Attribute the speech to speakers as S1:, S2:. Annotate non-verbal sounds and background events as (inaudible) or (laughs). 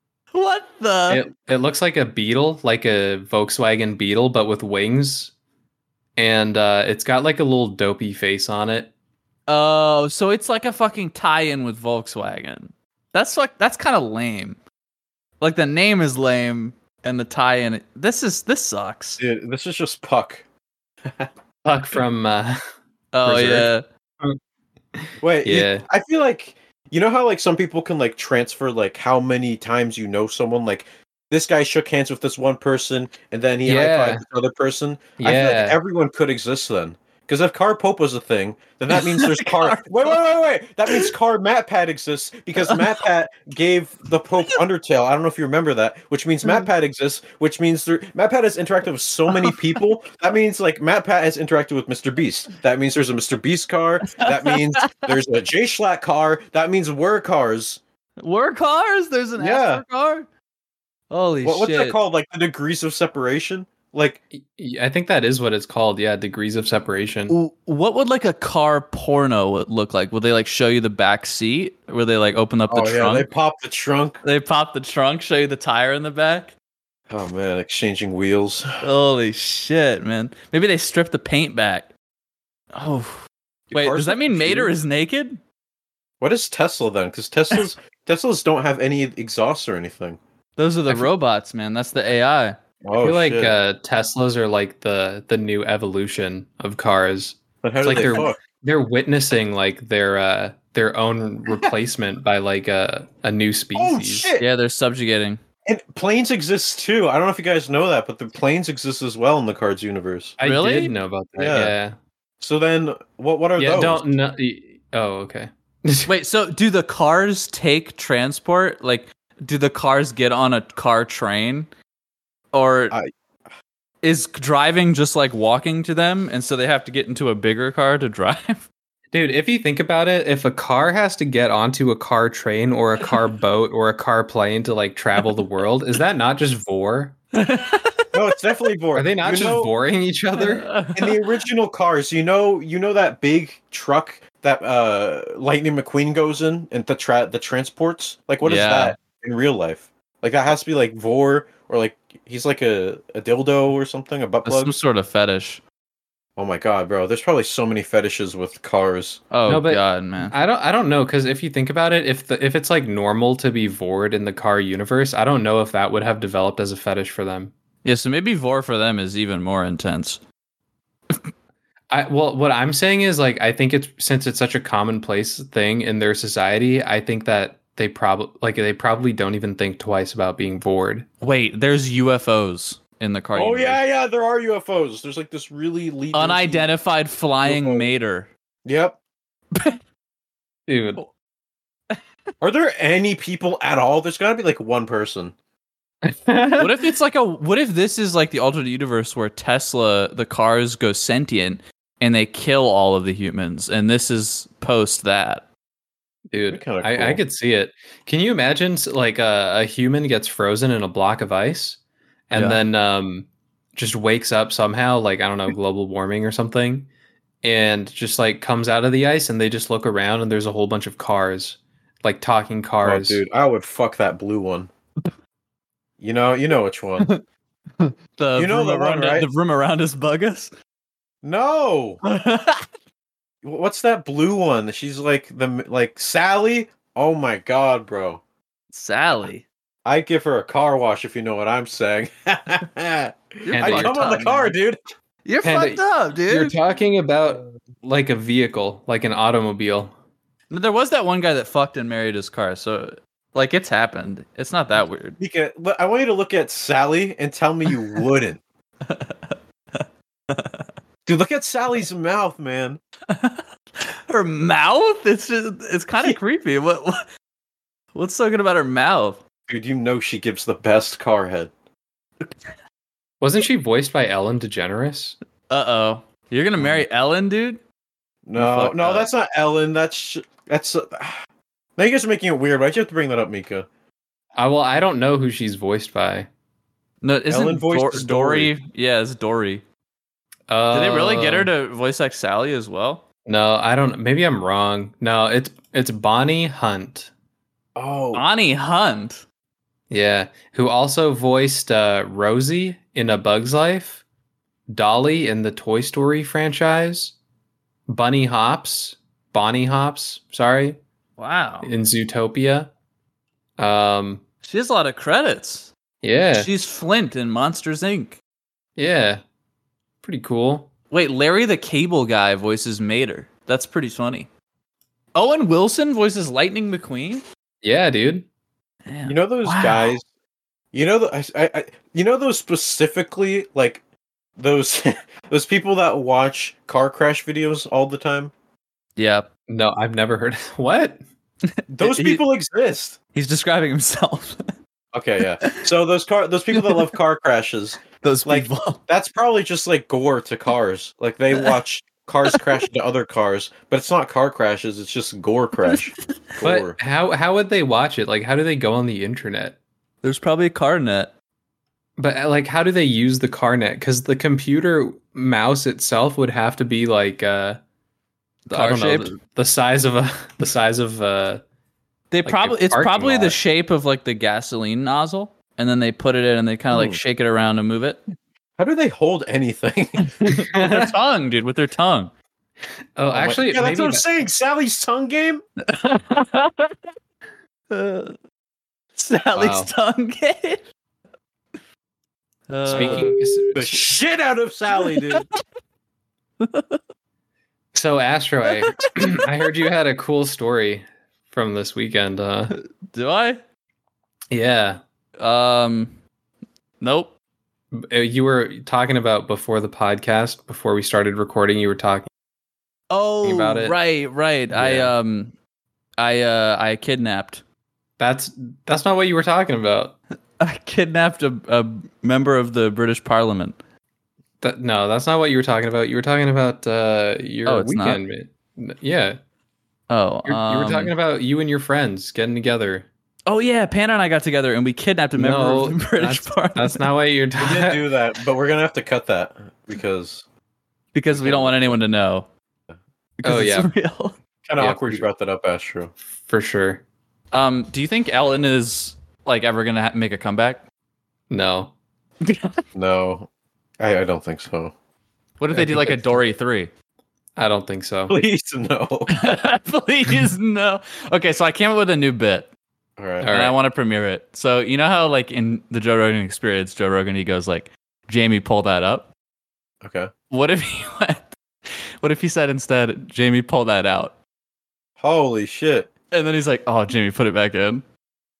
S1: What the?
S2: (laughs)
S3: it, it looks like a beetle like a volkswagen beetle but with wings and uh, it's got like a little dopey face on it
S1: Oh, so it's like a fucking tie-in with Volkswagen. That's like that's kind of lame. Like the name is lame and the tie-in. This is this sucks.
S2: Dude, this is just puck.
S3: fuck from uh, (laughs)
S1: Oh
S3: Berserk.
S2: Wait, you-
S3: yeah
S2: I feel like You know how like some people can like transfer like how many times you know someone like this guy shook hands with this one person and then he
S3: Yeah.
S2: high fived this other person. I feel
S3: Yeah.
S2: like everyone could exist then. Because if Car Pope was a thing, then that
S1: (laughs)
S2: means there's Car. Wait, wait, wait, wait. That means Car Matpat exists because Matpat gave the Pope
S1: (laughs)
S2: Undertale. I don't know if you remember that, which means
S1: Hmm.
S2: Matpat exists, which means there, Matpat has interacted with so
S1: (laughs)
S2: many people. That means like Matpat has interacted with Mr. Beast. That means there's a Mr. Beast car. That means there's a J Schlatt car. That means we're cars.
S1: Were cars? There's an
S2: Yeah.
S1: after car. Holy
S2: What, what's
S1: shit!
S2: that called? Like the degrees of separation? Like
S3: Y- y- I think that is what it's called. Yeah, degrees of separation.
S1: W- What would like a car porno would look like? Would they like show you the back seat? Where they like open up the
S2: oh yeah, they
S1: trunk?
S2: pop the trunk.
S1: they pop the trunk, show you the tire in the
S2: (sighs)
S1: back.
S2: Oh man, exchanging wheels.
S1: Holy shit, man. Maybe they strip the paint back. Oh. Wait,
S2: cars
S1: does that
S2: not
S1: mean Mater
S2: confused?
S1: is naked?
S2: What is Tesla then?
S3: (laughs)
S2: Because Teslas Teslas don't have any exhaust or anything.
S1: Those are the
S3: I feel-
S1: robots, man. That's the AI.
S2: Oh,
S3: I feel like
S2: shit.
S3: uh, Teslas are like the the new evolution of cars.
S2: but how
S3: it's
S2: do
S3: like
S2: they
S3: they're-
S2: fuck?
S3: They're witnessing like their uh, their
S2: (laughs)
S3: own replacement by like a a new species.
S2: Oh shit!
S1: Yeah, they're subjugating.
S2: And planes exist too. I don't know if you guys know that, but the planes exist as well in the Cards universe.
S3: I
S1: Really?
S3: did know about that.
S2: Yeah.
S3: Yeah,
S2: So then, what what are
S3: yeah. (laughs)
S2: those?
S3: Don't know. Oh, okay.
S1: Wait, so do the cars take transport? Like, do the cars get on a car train? Or
S2: I-
S1: is driving just like walking to them? And so they have to get into a bigger car to
S2: (laughs)
S1: drive?
S3: Dude, if you think about it, if a car has to get onto a car train or a
S2: (laughs)
S3: car boat or a car plane to like travel the world, is that not just vor?
S2: No, it's definitely boring.
S3: Are they not
S2: You
S3: just
S2: know,
S3: voring each
S1: (laughs)
S3: other?
S2: in the original Cars? You know, you know that big truck that uh Lightning McQueen goes in and the tra- the transports. Like, what is
S1: Yeah.
S2: that in real life? Like that has to be like Vor or like he's like a, a dildo or something, a butt plug.
S1: Some sort of fetish.
S2: Oh my god, bro! There's probably so many fetishes with cars.
S1: Oh,
S3: No, but-
S1: God, man.
S3: I don't I don't know cuz if you think about it, if the if it's like normal to be vored in the car universe, I don't know if that would have developed as a fetish for them.
S1: Yeah, so maybe Vor for them is even more intense.
S3: I well what I'm saying is like I think it's since it's such a commonplace thing in their society, I think that they probably like they probably don't even think twice about being vored.
S1: Wait, there's UFOs in the car.
S2: Oh
S1: universe.
S2: yeah, yeah. There are UFOs. There's like this really lead-
S1: Unidentified flying
S2: UFO.
S1: mater.
S2: Yep.
S3: Dude,
S2: Are there any people at all? There's got to be like one person.
S1: What if it's like a what if this is like the alternate universe where Tesla the cars go sentient and they kill all of the humans and this is post that.
S3: Dude,
S2: kinda
S3: I, I
S2: cool.
S3: could see it. Can you imagine s- like a, a human gets frozen in a block of ice and
S1: Yeah.
S3: then um, just wakes up somehow, like, I don't know, global warming or something, and just like comes out of the ice and they just look around and there's a whole bunch of cars, like talking
S2: Oh,
S3: cars.
S2: dude, I would fuck that blue one. You know, you know
S1: (laughs)
S2: which one.
S1: The
S2: You know
S1: room
S2: the one,
S1: around
S2: right?
S1: the room around us bug us.
S2: no, what's that blue one? She's like the like Sally. Oh my god, bro!
S1: (laughs) Sally.
S2: I'd give her a car wash if you know what I'm saying. (laughs) I
S1: You're
S3: And
S1: fucked
S3: you're
S2: come on the
S1: up,
S2: car,
S1: man.
S2: dude.
S1: You're
S3: And
S1: fucked up,
S3: You're
S1: dude.
S3: talking about like a vehicle, like an automobile.
S1: there was that one guy that fucked and married his car, so like it's happened. It's not that weird.
S2: Mika, look, I want you to look at Sally and tell me (laughs) you wouldn't. Dude, look at Sally's mouth, man.
S1: her mouth it's just it's kind of creepy what, what what's so good about her mouth
S2: Dude, you know she gives the best car head.
S3: Wasn't she voiced by Ellen DeGeneres?
S1: uh-oh you're gonna marry ellen dude
S2: No,
S1: Fuck
S2: no,
S1: that.
S2: that's not Ellen. That's sh- that's. (sighs) Uh, now you guys are making it weird. Why'd you have to bring that up, Mika?
S3: I well, I don't know who she's voiced by.
S1: no isn't
S2: Ellen voiced
S1: Dor-
S2: is
S1: dory.
S2: Dory.
S1: yeah it's dory
S3: Uh,
S1: did they really get her to voice like sally as well
S3: No, I don't. Maybe I'm wrong. No, it's it's Bonnie Hunt.
S2: Oh,
S1: bonnie hunt
S3: Yeah, who also voiced uh, Rosie in A Bug's Life, Dolly in the Toy Story franchise, Bunny Hops, Bonnie Hops, sorry,
S1: wow
S3: in Zootopia. Um,
S1: she has a lot of credits
S3: yeah,
S1: she's flint in monsters inc
S3: yeah, pretty cool.
S1: wait larry the cable guy voices mater that's pretty funny Owen Wilson voices Lightning McQueen.
S3: Yeah, dude.
S1: Damn.
S2: You know those
S1: Wow.
S2: guys. You know the I, I, I- you know those specifically like those (laughs) those people that watch car crash videos all
S3: (laughs)
S2: the time.
S1: yeah,
S3: No, I've never heard. (laughs) What?
S2: Those
S1: He-
S2: people exist.
S1: (laughs) he's describing himself. (laughs)
S2: Okay, yeah. So those car those people that love car crashes,
S1: Those
S2: Like-
S1: people.
S2: that's probably just like gore to cars. Like
S3: (laughs)
S2: they watch cars crash into other cars, but it's not car crashes, it's just gore crash. Gore.
S3: (laughs) But how how would they watch it? Like, how do they go on the internet?
S1: There's probably a car net.
S3: But uh, like, how do they use the CarNet? Because the computer mouse itself would have to be like, uh, I don't know,
S1: Car-shaped?
S3: the, the size of a (laughs) the size of uh,
S1: They
S3: Like
S1: probably
S3: your
S1: it's
S3: parking
S1: probably the
S3: lot.
S1: shape of like the gasoline nozzle, and then they put it in and they kind of like
S2: Hmm.
S1: shake it around and
S3: (laughs)
S1: move it.
S2: How do they hold anything?
S1: With their tongue, dude, with their tongue.
S3: oh, actually,
S2: yeah, that's
S3: maybe
S2: what I'm
S3: that-
S2: saying. Sally's tongue game.
S1: (laughs) Uh,
S3: Wow.
S1: Sally's tongue game. Uh,
S3: speaking. (laughs)
S2: The shit out of Sally, dude.
S3: so Astro, I, (clears throat) I heard you had a cool story from this weekend. Uh,
S1: do I?
S3: yeah,
S1: Um, nope.
S3: Uh, you were talking about before the podcast, before we started recording. You were talking.
S1: Oh,
S3: about it.
S1: right, right. I
S3: Yeah.
S1: um, I uh, I kidnapped.
S3: That's that's not what you were talking about.
S1: (laughs) I kidnapped a, a member of the British Parliament.
S3: That, no, that's not what you were talking about. You were talking about uh, your
S1: Oh, it's not?
S3: weekend. man. N- Yeah,
S1: Oh,
S3: You're- you were
S1: um,
S3: talking about you and your friends getting together.
S1: Oh yeah, Panda and I got together and we kidnapped a member
S3: No,
S1: of the (laughs) British Parliament
S3: That's not what you're
S2: We did
S3: talking.
S2: do that, but we're gonna have to cut that because
S1: because we don't want anyone to know. Because
S3: Oh,
S1: it's
S3: yeah.
S1: real.
S2: kind of
S3: Yeah,
S2: awkward
S3: for
S2: you brought that up, Astro.
S3: (laughs) For sure,
S1: Um, do you think Ellen is like ever gonna ha- make a comeback?
S3: no.
S2: No, I, I don't think so. (laughs)
S1: What if
S3: I
S1: they do
S3: think
S1: like a
S3: that's-
S1: Dory three? (laughs)
S3: I don't think so.
S2: Please no. All
S1: Please no. Okay, so I came up with a new bit.
S2: right.
S3: All
S1: and I
S3: right.
S1: want to premiere it. So you know how like in the Joe Rogan Experience, Joe Rogan he goes like, "Jamie, pull that up."
S2: Okay.
S1: What if he (laughs) went? What if he said instead, "Jamie, pull that out,"
S2: Holy shit.
S1: and then he's like, "Oh, Jamie, put it back in."